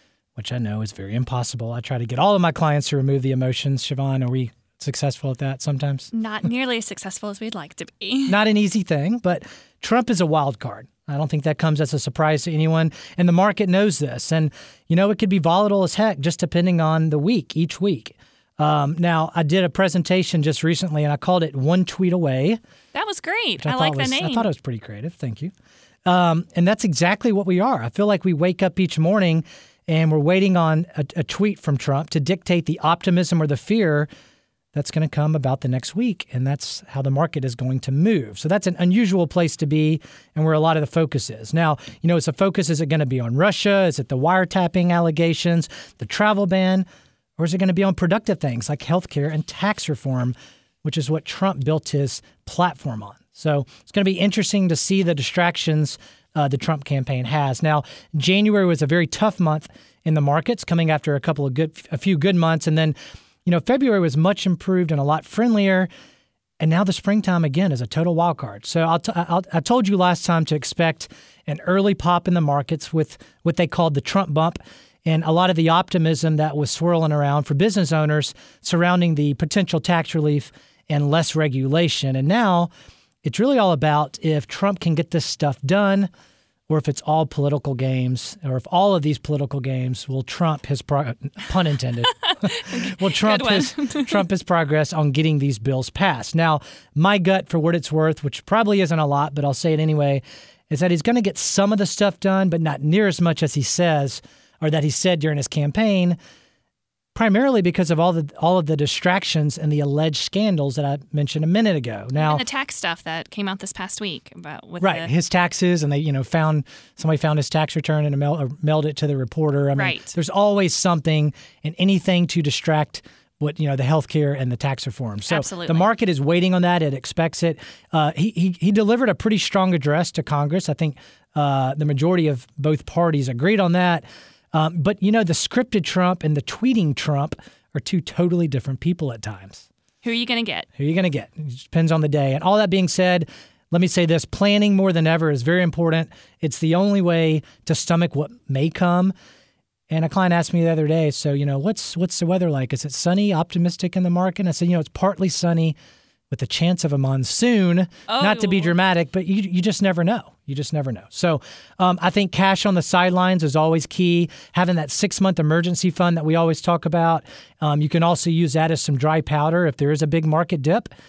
which I know is very impossible. I try to get all of my clients to remove the emotions. Siobhan, are we successful at that sometimes? Not nearly as successful as we'd like to be. Not an easy thing, but Trump is a wild card. I don't think that comes as a surprise to anyone. And the market knows this. And, you know, it could be volatile as heck just depending on the week, each week. Um, now, I did a presentation just recently and I called it One Tweet Away. That was great. I, I like was, the name. I thought it was pretty creative. Thank you. Um, and that's exactly what we are. I feel like we wake up each morning and we're waiting on a, a tweet from Trump to dictate the optimism or the fear that's going to come about the next week. And that's how the market is going to move. So that's an unusual place to be and where a lot of the focus is. Now, you know, is the focus, is it going to be on Russia? Is it the wiretapping allegations, the travel ban? Or is it going to be on productive things like healthcare and tax reform, which is what Trump built his platform on? So it's going to be interesting to see the distractions uh, the Trump campaign has. Now, January was a very tough month in the markets, coming after a couple of good, a few good months, and then you know, February was much improved and a lot friendlier. And now the springtime again is a total wild card. So I'll t- I'll, I told you last time to expect an early pop in the markets with what they called the Trump bump and a lot of the optimism that was swirling around for business owners surrounding the potential tax relief and less regulation. And now it's really all about if Trump can get this stuff done or if it's all political games, or if all of these political games will trump his pro- pun intended, will trump his trump his progress on getting these bills passed. Now, my gut, for what it's worth, which probably isn't a lot, but I'll say it anyway, is that he's going to get some of the stuff done, but not near as much as he says or that he said during his campaign primarily because of all the all of the distractions and the alleged scandals that I mentioned a minute ago. Now, and the tax stuff that came out this past week about with right the... his taxes, and they you know found somebody found his tax return and mail, mailed it to the reporter. I mean, right. There's always something and anything to distract. What you know, the healthcare and the tax reform. So Absolutely. the market is waiting on that. It expects it. Uh, he, he he delivered a pretty strong address to Congress. I think uh, the majority of both parties agreed on that. Um, but you know, the scripted Trump and the tweeting Trump are two totally different people at times. Who are you going to get? Who are you going to get? It depends on the day. And all that being said, let me say this planning more than ever is very important. It's the only way to stomach what may come. And a client asked me the other day, so you know, what's what's the weather like? Is it sunny, optimistic in the market? And I said, you know, it's partly sunny with the chance of a monsoon. Oh. Not to be dramatic, but you you just never know. You just never know. So um, I think cash on the sidelines is always key. Having that six month emergency fund that we always talk about. Um, you can also use that as some dry powder if there is a big market dip.